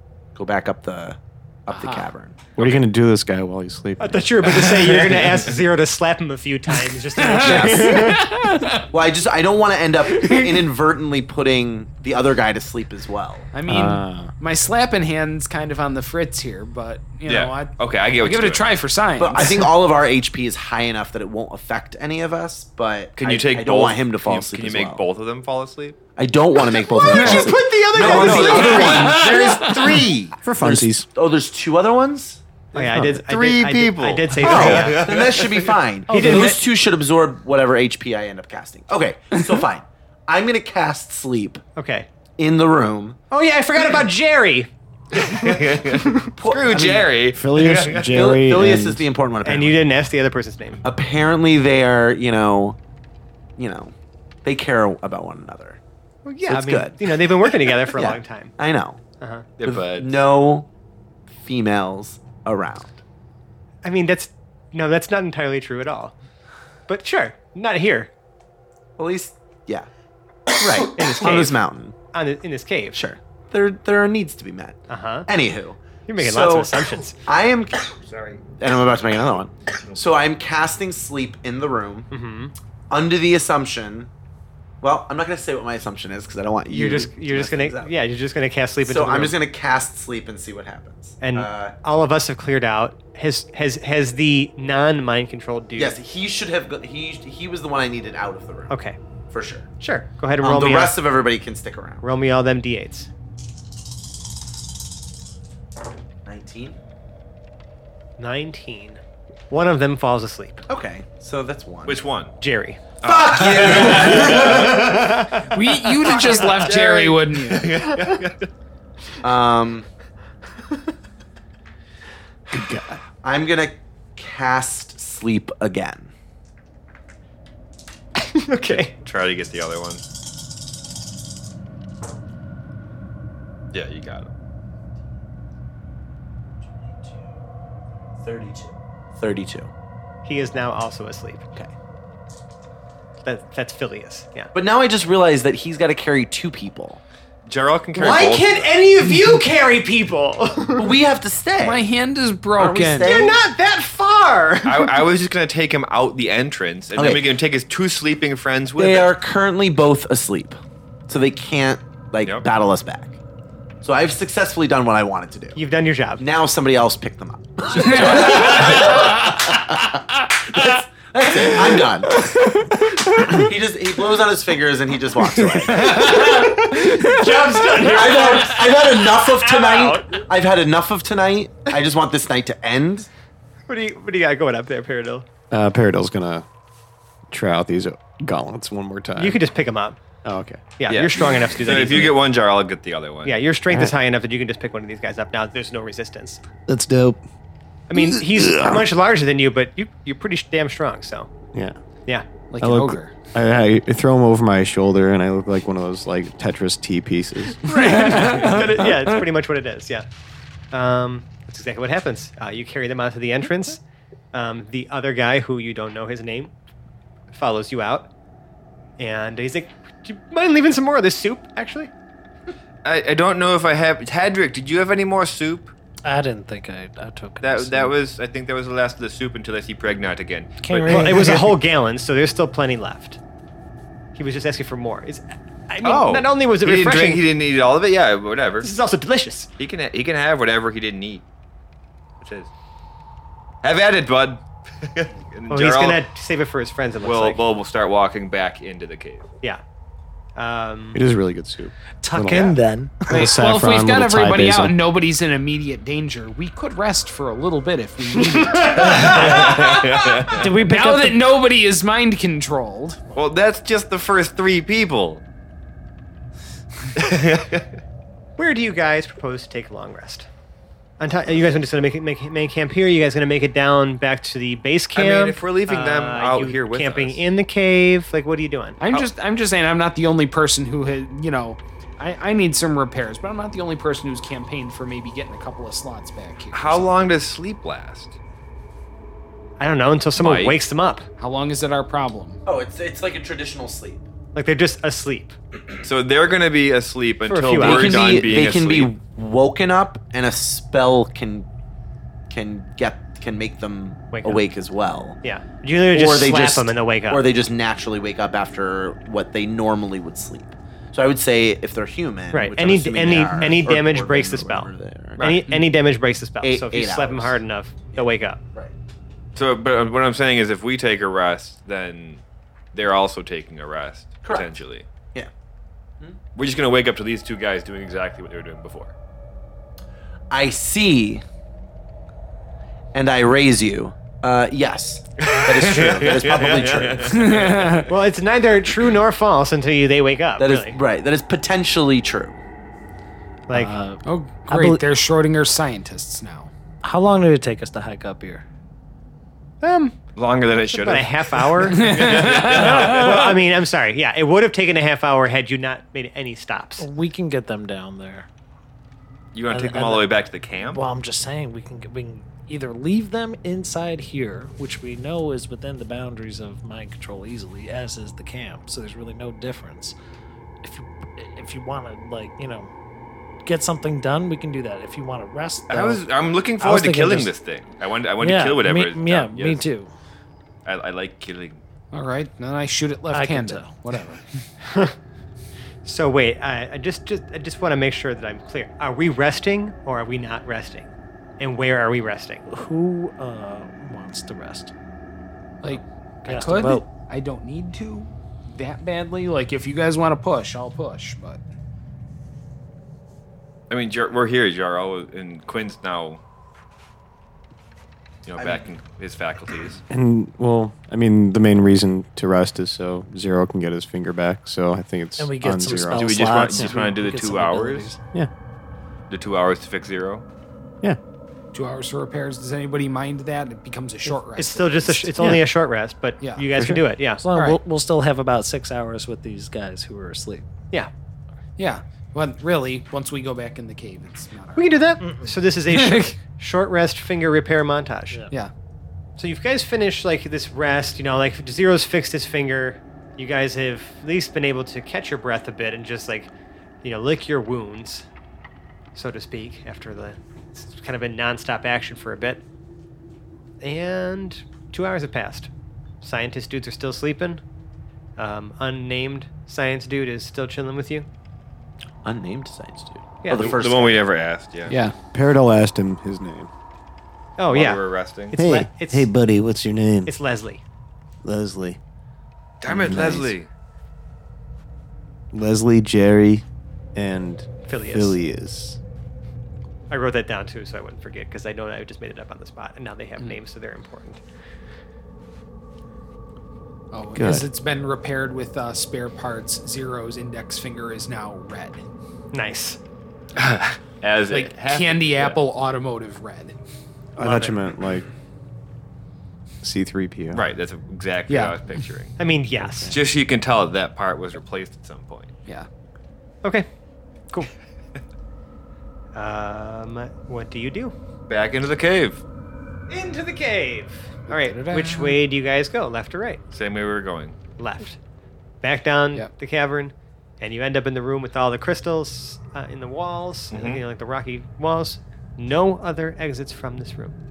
go back up the up the Aha. cavern. What are you going to do to this guy while he's sleeping? I thought you were about to say you're going to ask Zero to slap him a few times just to make sure. Well, I just I don't want to end up inadvertently putting the other guy to sleep as well. I mean, Uh. Ah. my slapping hand's kind of on the fritz here, but you yeah. know, I okay, I get I'll what give it you're a try for science. But I think all of our HP is high enough that it won't affect any of us. But Can you I- take? I don't both- want him to fall can you, asleep. Can you as make well. both of them fall asleep? I don't want to make both. Why you put the other guy to the sleep? other one? There is three For There's- funsies. oh, there's two other ones. Oh, yeah, I did. I Three did, I did- I people. did, say Oh, three. yeah. then that should be fine. He didn't- Those two should absorb whatever HP I end up casting. Okay, so fine. I'm gonna cast sleep Okay. in the room. Oh yeah, I forgot about Jerry. Screw Jerry. Phileas, Phil- Jerry, Phileas and is the important one. And Apparently. you didn't ask the other person's name. apparently they are, you know, you know, they care about one another. Well, yeah, That's I mean, good. You know, they've been working together for Yeah. a long time. I know. Uh-huh. They're With buds. no females around. I mean, that's no, that's not entirely true at all. But sure, not here At least, yeah, right. In this on this cave. mountain, on the, in this cave. sure. There, there are needs to be met. Uh huh. Anywho, You're making so- lots of assumptions. I am sorry, and I'm about to make another one. So I'm casting sleep in the room Mm-hmm. under the assumption. Well, I'm not going to say what my assumption is because I don't want you. You're just to you're just mess gonna things up. yeah you're just gonna cast sleep. into So the I'm room. just going to cast sleep and see what happens. and Uh, all of us have cleared out. Has has has the non mind controlled dude? Yes, he should have. go- He he was the one I needed out of the room. Okay. for sure. Sure. Go ahead and roll Um, the me rest of everybody can stick around. all, roll me all them d8s. Nineteen. 19. One of them falls asleep. Okay, so that's one. Which one? Jerry. we you'd have just left Jerry, wouldn't you? Um. I'm gonna cast sleep again. okay. Try to get the other one. Yeah, you got it. 32. 32. He is now also asleep. Okay. That, that's Phileas. Yeah. But now I just realized that he's got to carry two people. Gerald can carry both. any of you carry people? But we have to stay. My hand is Aren't we broken. staying? not that far. I, I was just gonna take him out the entrance, and Okay. then we're gonna take his two sleeping friends with They him. are currently both asleep, so they can't like Yep. battle us back. So I've successfully done what I wanted to do. You've done your job. Now somebody else picked them up. that's, that's it. I'm done. he just he blows out his fingers and he just walks away. Job's done. I've had, I've had enough of tonight. I've had enough of tonight. I just want this night to end. What do you What do you got going up there, Peridil? uh, Peridot's going to try out these gauntlets one more time. You could just pick him up. Oh, okay. Yeah, Yeah. you're strong enough to do So that. if you easily. get one jar, I'll get the other one. yeah, your strength Uh-huh. is high enough that you can just pick one of these guys up. Now there's no resistance. That's dope. I mean, he's much larger than you, but you you're pretty sh- damn strong. So Yeah. yeah, Like I an look. ogre. I, I throw him over my shoulder, and I look like one of those like Tetris T pieces. But it- yeah, it's pretty much what it is. Yeah, um, that's exactly what happens. Uh, you carry them out to the entrance. Um, the other guy, who you don't know his name, follows you out, and he's like, "Do you mind leaving some more of this soup, actually?" I, I don't know if I have. Hedrick, did you have any more soup? I didn't think I, I took That this. that was. I think that was the last of the soup until I see pregnant again. Can't But- really- Well, it was a whole gallon, so there's still plenty left. He was just asking for more. It's, I mean, oh, not only was it he didn't refreshing, drink, he didn't eat all of it. Yeah, whatever. this is also delicious. He can he can have whatever he didn't eat. It says, "Have at it, bud." and Well, Oh, he's Jarl gonna save it for his friends. It looks will like. will will start walking back into the cave. yeah. Um, it is really good soup. Tuck Little- in then. Wait, well, if saffron, we've got little Thai everybody out basil. and nobody's in immediate danger, we could rest for a little bit if we need it. Did we pick now up that nobody is mind controlled. Well, that's just the first three people. Where do you guys propose to take a long rest? On ti- are you guys are just going to make, it- make make camp here? you guys going to make it down back to the base I mean, camp? if we're leaving them Uh, out you here with camping us. in the cave, like what are you doing? I'm just I'm just saying I'm not the only person who had you know I, I need some repairs, but I'm not the only person who's campaigned for maybe getting a couple of slots back here. How long does sleep last? I don't know until someone Mike. wakes them up. How long is it our problem? Oh, it's it's like a traditional sleep. Like they're just asleep. So they're gonna be asleep until few we're hours. They done can be being they can asleep. be woken up, and a spell can can get can make them Wake up. awake as well. Yeah. You literally just slap them and they'll wake up. or they just naturally wake up after what they normally would sleep. So I would say if they're human, Right. which I'm Any- assuming any- they are, any or damage dwarven breaks the or spell. whatever they are. any any damage breaks the spell. Eight- so if you eight slap them hours. hard enough, they'll wake up. Right. So, but uh, what I'm saying is, if we take a rest, then they're also taking a rest Correct. potentially. Yeah. We're just gonna wake up to these two guys doing exactly what they were doing before. I see, and I raise you. Uh, yes, that is true. that is probably true. Well, it's neither true nor false until you, they wake up. That is really. right. That is potentially true. like Uh, Oh, I great. bel- They're Schrodinger's scientists now. how long did it take us to hike up here? um Longer than it should about a have. half hour. No. Well, I mean, I'm sorry. Yeah, it would have taken a half hour had you not made any stops. We can get them down there. You want I- to take I- them all the way back to the camp? Well, I'm just saying we can we can either leave them inside here, which we know is within the boundaries of mind control easily, as is the camp. So there's really no difference. If you if you want to like you know get something done, we can do that. If you want to rest, I though- was. I'm looking I was forward to thinking killing just- this thing. I want. I want yeah, to kill whatever. me- is yeah, down. me Yes. too. I, I like killing. All right. Then I shoot it I left can handed. tell. Whatever. So wait, I, I just just I just want to make sure that I'm clear. Are we resting or are we not resting? And where are we resting? Who uh, wants to rest? Like, I Cast a could. vote. I don't need to that badly. Like, if you guys want to push, I'll push. But I mean, Jar- we're here, Jarl, and Quinn's now. You know, back in his faculties. And well, I mean, the main reason to rest is so Zero can get his finger back. So I think it's And we get on some Zero. spell Do we just want- slots. just and wanna do we the get two some hours? abilities. Yeah, The two hours to fix zero. yeah. two hours for repairs. Does anybody mind that? It becomes a short rest. It's still just a sh- it's only a short rest, but Yeah, you guys for can sure. do it. Yeah. So long, Alright. we'll, we'll still have about six hours with these guys who are asleep. Yeah. yeah. Well, really, once we go back in the cave, it's not. Our, We can do that. So this is a short, short rest finger repair montage. Yeah. yeah. So you guys finished like this rest, you know, like Zero's fixed his finger. You guys have at least been able to catch your breath a bit and just like, you know, lick your wounds, so to speak, after the it's kind of been nonstop action for a bit. And two hours have passed. Scientist dudes are still sleeping. Um, unnamed science dude is still chilling with you. Unnamed science dude. Yeah, Oh, the, the- first. the one we never asked. Yeah. Yeah. Paradol asked him his name. Oh While yeah, We were resting. It's le- it's- buddy, what's your name? it's Leslie. Leslie. Damn it, Nice. Leslie. Leslie, Jerry, and Phileas. Phileas. I wrote that down too, so I wouldn't forget because I know that I just made it up on the spot, and now they Mm. have names, so they're important. Oh, Good. because it's been repaired with uh, spare parts. Zero's index finger is now red, Nice. As like it happened. candy Yeah. apple automotive red. I Love thought you it. meant like C3PO. Right. That's exactly Yeah. what I was picturing. I mean, yes. Just so you can tell that part was replaced at some point. Yeah. Okay. Cool. um, what do you do? Back into the cave. Into the cave. All right. Da-da-da. Which way do you guys go? Left or right? Same way we were going. Left. Back down Yep. the cavern, and you end up in the room with all the crystals uh, in the walls, Mm-hmm. and, Mhm. you know, like the rocky walls. No other exits from this room,